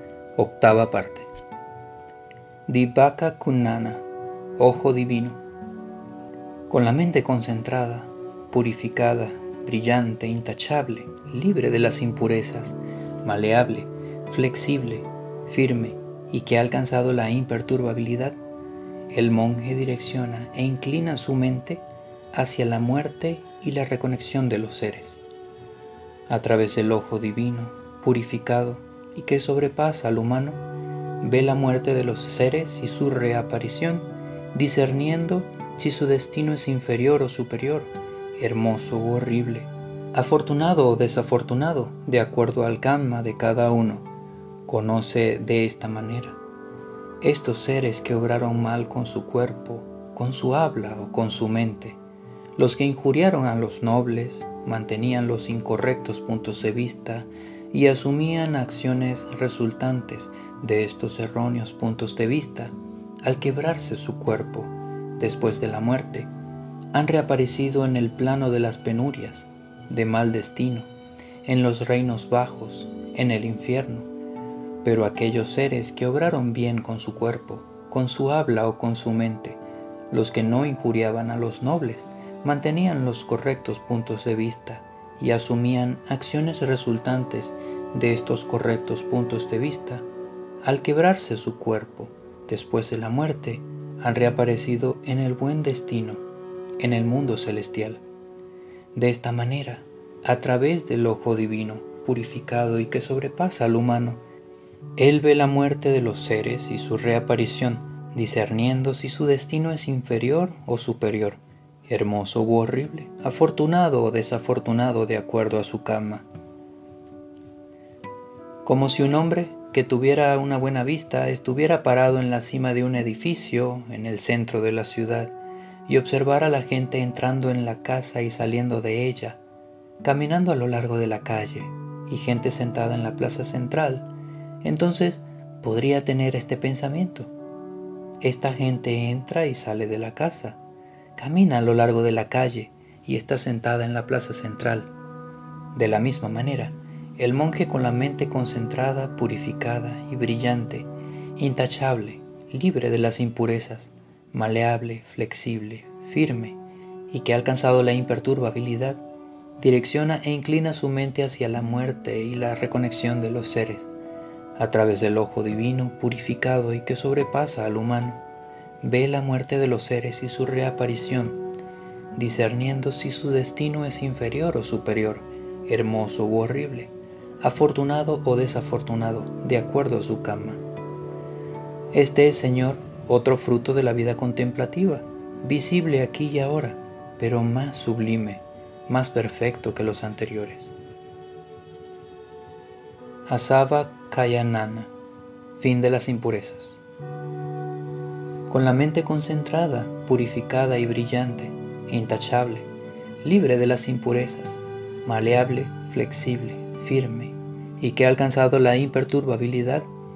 octava parte. Dipaka Kunana, ojo divino. Con la mente concentrada, purificada, brillante, intachable, libre de las impurezas, maleable, flexible, firme y que ha alcanzado la imperturbabilidad, el monje direcciona e inclina su mente hacia la muerte y la reconexión de los seres. A través del ojo divino, purificado y que sobrepasa al humano, ve la muerte de los seres y su reaparición, discerniendo si su destino es inferior o superior, hermoso o horrible, afortunado o desafortunado, de acuerdo al karma de cada uno. Conoce de esta manera estos seres que obraron mal con su cuerpo, con su habla o con su mente, los que injuriaron a los nobles, mantenían los incorrectos puntos de vista y asumían acciones resultantes de estos erróneos puntos de vista, al quebrarse su cuerpo después de la muerte, han reaparecido en el plano de las penurias, de mal destino, en los reinos bajos, en el infierno, pero aquellos seres que obraron bien con su cuerpo, con su habla o con su mente, los que no injuriaban a los nobles, mantenían los correctos puntos de vista y asumían acciones resultantes de estos correctos puntos de vista, al quebrarse su cuerpo después de la muerte, han reaparecido en el buen destino, en el mundo celestial. De esta manera, a través del ojo divino, purificado y que sobrepasa al humano, él ve la muerte de los seres y su reaparición, discerniendo si su destino es inferior o superior, hermoso u horrible, afortunado o desafortunado de acuerdo a su cama. Como si un hombre que tuviera una buena vista estuviera parado en la cima de un edificio en el centro de la ciudad y observara a la gente entrando en la casa y saliendo de ella, caminando a lo largo de la calle y gente sentada en la plaza central, entonces podría tener este pensamiento. Esta gente entra y sale de la casa, camina a lo largo de la calle y está sentada en la plaza central. De la misma manera, el monje con la mente concentrada, purificada y brillante, intachable, libre de las impurezas, maleable, flexible, firme y que ha alcanzado la imperturbabilidad, direcciona e inclina su mente hacia la muerte y la reconexión de los seres a través del ojo divino purificado y que sobrepasa al humano, ve la muerte de los seres y su reaparición, discerniendo si su destino es inferior o superior, hermoso u horrible, afortunado o desafortunado, de acuerdo a su cama. Este es, Señor, otro fruto de la vida contemplativa, visible aquí y ahora, pero más sublime, más perfecto que los anteriores. Asava Kayanana, fin de las impurezas. Con la mente concentrada, purificada y brillante, intachable, libre de las impurezas, maleable, flexible, firme, y que ha alcanzado la imperturbabilidad,